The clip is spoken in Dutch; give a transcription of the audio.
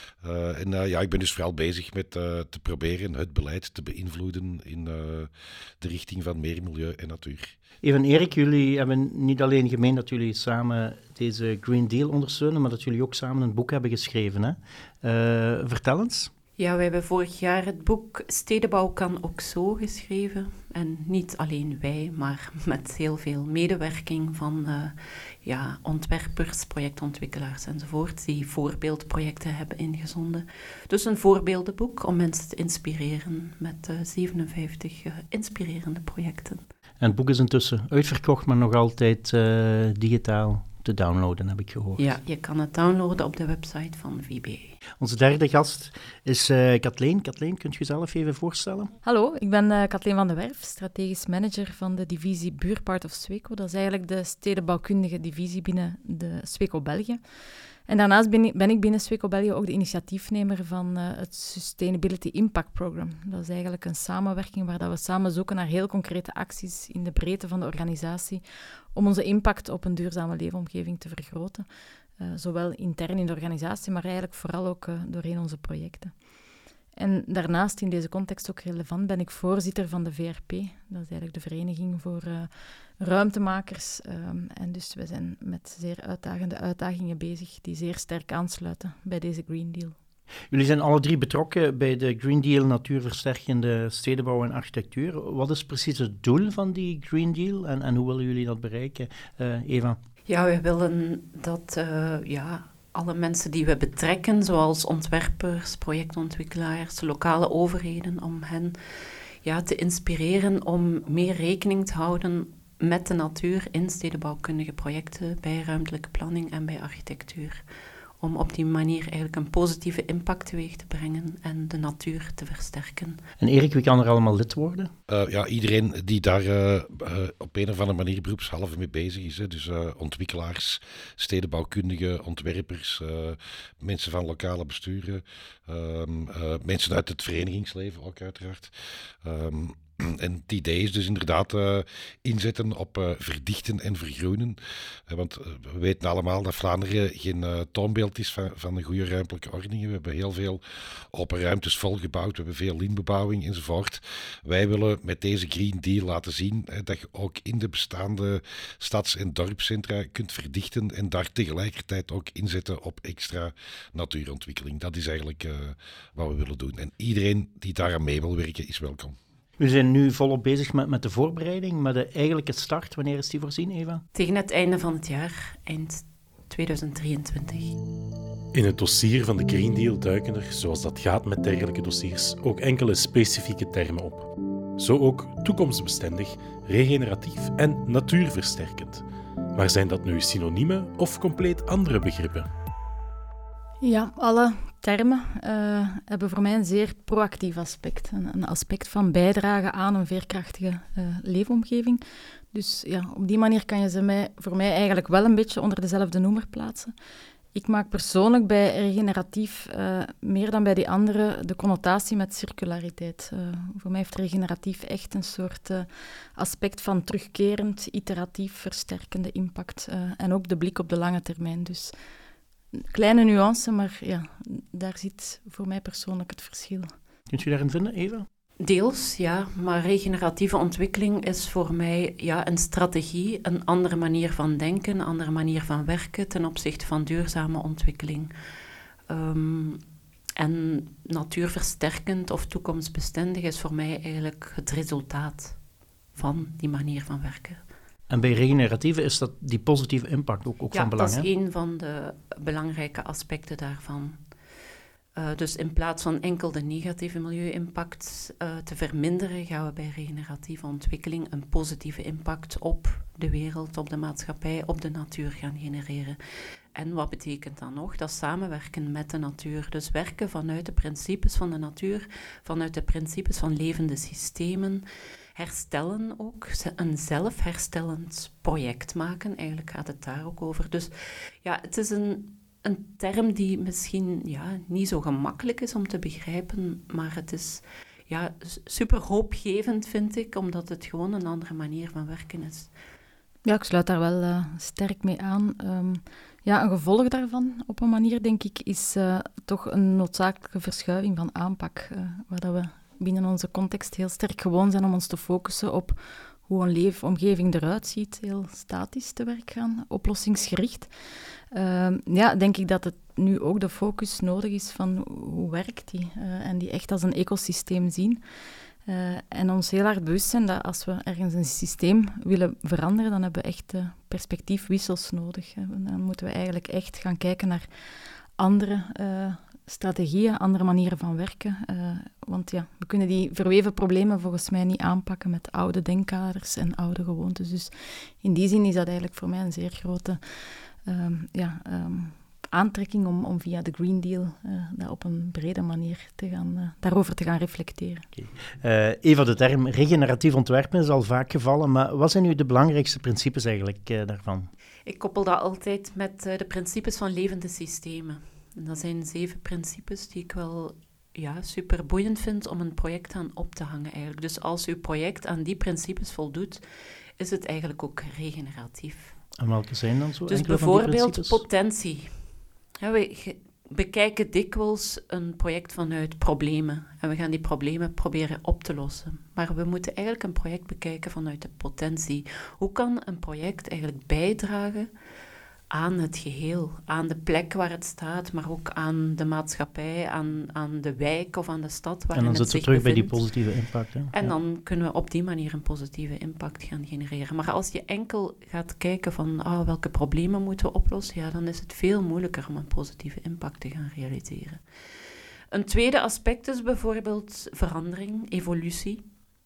Uh, en uh, ja, ik ben dus vooral bezig met uh, te proberen het beleid te beïnvloeden in de richting van meer milieu en natuur. Even Erik, jullie hebben niet alleen gemeen dat jullie samen deze Green Deal ondersteunen, maar dat jullie ook samen een boek hebben geschreven. Hè? vertel eens. Ja, we hebben vorig jaar het boek Stedenbouw kan ook zo geschreven. En niet alleen wij, maar met heel veel medewerking van uh, ja, ontwerpers, projectontwikkelaars enzovoort, die voorbeeldprojecten hebben ingezonden. Dus een voorbeeldenboek om mensen te inspireren met uh, 57 uh, inspirerende projecten. En het boek is intussen uitverkocht, maar nog altijd digitaal te downloaden, heb ik gehoord. Ja, je kan het downloaden op de website van VBE. Onze derde gast is uh, Kathleen. Kathleen, kunt je jezelf even voorstellen? Hallo, ik ben uh, Kathleen van de Werf, strategisch manager van de divisie Buurpart of Sweco. Dat is eigenlijk de stedenbouwkundige divisie binnen de Sweco België. En daarnaast ben ik, ben ik binnen Sweco ook de initiatiefnemer van uh, het Sustainability Impact Program. Dat is eigenlijk een samenwerking waar dat we samen zoeken naar heel concrete acties in de breedte van de organisatie om onze impact op een duurzame leefomgeving te vergroten. Uh, zowel intern in de organisatie, maar eigenlijk vooral ook uh, doorheen onze projecten. En daarnaast, in deze context ook relevant, ben ik voorzitter van de VRP. Dat is eigenlijk de Vereniging voor uh, Ruimtemakers. Um, en dus we zijn met zeer uitdagende uitdagingen bezig die zeer sterk aansluiten bij deze Green Deal. Jullie zijn alle drie betrokken bij de Green Deal natuurversterkende stedenbouw en architectuur. Wat is precies het doel van die Green Deal en, en hoe willen jullie dat bereiken, uh, Eva? Ja, we willen dat uh, ja, alle mensen die we betrekken, zoals ontwerpers, projectontwikkelaars, lokale overheden, om hen ja, te inspireren om meer rekening te houden met de natuur in stedenbouwkundige projecten, bij ruimtelijke planning en bij architectuur om op die manier eigenlijk een positieve impact teweeg te brengen en de natuur te versterken. En Erik, wie kan er allemaal lid worden? Uh, ja, iedereen die daar uh, uh, op een of andere manier beroepshalve mee bezig is. Hè. Dus ontwikkelaars, stedenbouwkundigen, ontwerpers, mensen van lokale besturen, ehm, mensen uit het verenigingsleven ook uiteraard. Um, en het idee is dus inderdaad uh, inzetten op uh, verdichten en vergroenen. Uh, want we weten allemaal dat Vlaanderen geen toonbeeld is van, van een goede ruimtelijke ordening. We hebben heel veel open ruimtes volgebouwd, we hebben veel linbebouwing enzovoort. Wij willen met deze Green Deal laten zien dat je ook in de bestaande stads- en dorpscentra kunt verdichten en daar tegelijkertijd ook inzetten op extra natuurontwikkeling. Dat is eigenlijk wat we willen doen. En iedereen die daaraan mee wil werken is welkom. We zijn nu volop bezig met, met de voorbereiding, maar de eigenlijke start, wanneer is die voorzien, Eva? Tegen het einde van het jaar, eind 2023. In het dossier van de Green Deal duiken er, zoals dat gaat met dergelijke dossiers, ook enkele specifieke termen op. Zo ook toekomstbestendig, regeneratief en natuurversterkend. Maar zijn dat nu synoniemen of compleet andere begrippen? Ja, alle termen uh, hebben voor mij een zeer proactief aspect. Een, aspect van bijdragen aan een veerkrachtige uh, leefomgeving. Dus ja, op die manier kan je ze mij, voor mij eigenlijk wel een beetje onder dezelfde noemer plaatsen. Ik maak persoonlijk bij regeneratief uh, meer dan bij die andere de connotatie met circulariteit. Voor mij heeft regeneratief echt een soort aspect van terugkerend, iteratief, versterkende impact. en ook de blik op de lange termijn. Dus kleine nuance, maar ja, daar zit voor mij persoonlijk het verschil. Kunt u daarin vinden, Eva? Deels, ja. Maar regeneratieve ontwikkeling is voor mij ja, een strategie, een andere manier van denken, een andere manier van werken ten opzichte van duurzame ontwikkeling. Um, en natuurversterkend of toekomstbestendig is voor mij eigenlijk het resultaat van die manier van werken. En bij regeneratieve is dat die positieve impact ook, ook van belang? Ja, dat is een van de belangrijke aspecten daarvan. Uh, dus in plaats van enkel de negatieve milieu-impact uh, te verminderen, gaan we bij regeneratieve ontwikkeling een positieve impact op de wereld, op de maatschappij, op de natuur gaan genereren. En wat betekent dat nog? Dat samenwerken met de natuur. Dus werken vanuit de principes van de natuur, vanuit de principes van levende systemen. Herstellen ook, een zelfherstellend project maken. Eigenlijk gaat het daar ook over. Dus ja, het is een een term die misschien ja, niet zo gemakkelijk is om te begrijpen, maar het is ja, super hoopgevend, vind ik, omdat het gewoon een andere manier van werken is. Ja, ik sluit daar wel uh, sterk mee aan. Um, ja, een gevolg daarvan, op een manier, denk ik, is uh, toch een noodzakelijke verschuiving van aanpak, uh, waar we binnen onze context heel sterk gewoon zijn om ons te focussen op hoe een leefomgeving eruit ziet, heel statisch te werk gaan, oplossingsgericht. Uh, ja, denk ik dat het nu ook de focus nodig is van hoe werkt die uh, en die echt als een ecosysteem zien. Uh, en ons heel hard bewust zijn dat als we ergens een systeem willen veranderen, dan hebben we echt perspectiefwissels nodig. Dan moeten we eigenlijk echt gaan kijken naar andere strategieën, andere manieren van werken. Uh, want ja, we kunnen die verweven problemen volgens mij niet aanpakken met oude denkkaders en oude gewoontes. Dus in die zin is dat eigenlijk voor mij een zeer grote um, ja, um, aantrekking om, om via de Green Deal uh, dat op een brede manier te gaan, uh, daarover te gaan reflecteren. Okay. Uh, Eva, de term regeneratief ontwerpen is al vaak gevallen, maar wat zijn nu de belangrijkste principes eigenlijk daarvan? Ik koppel dat altijd met de principes van levende systemen. En dat zijn zeven principes die ik wel ja, super boeiend vind om een project aan op te hangen eigenlijk. Dus als uw project aan die principes voldoet, is het eigenlijk ook regeneratief. En welke zijn dan zo? Dus bijvoorbeeld potentie. Ja, we bekijken dikwijls een project vanuit problemen en we gaan die problemen proberen op te lossen. Maar we moeten eigenlijk een project bekijken vanuit de potentie. Hoe kan een project eigenlijk bijdragen aan het geheel, aan de plek waar het staat, maar ook aan de maatschappij, aan, aan de wijk of aan de stad waar het En dan zitten we terug bij die positieve impact. Hè? En dan kunnen we op die manier een positieve impact gaan genereren. Maar als je enkel gaat kijken van oh, welke problemen moeten we oplossen, ja, dan is het veel moeilijker om een positieve impact te gaan realiseren. Een tweede aspect is bijvoorbeeld verandering, evolutie.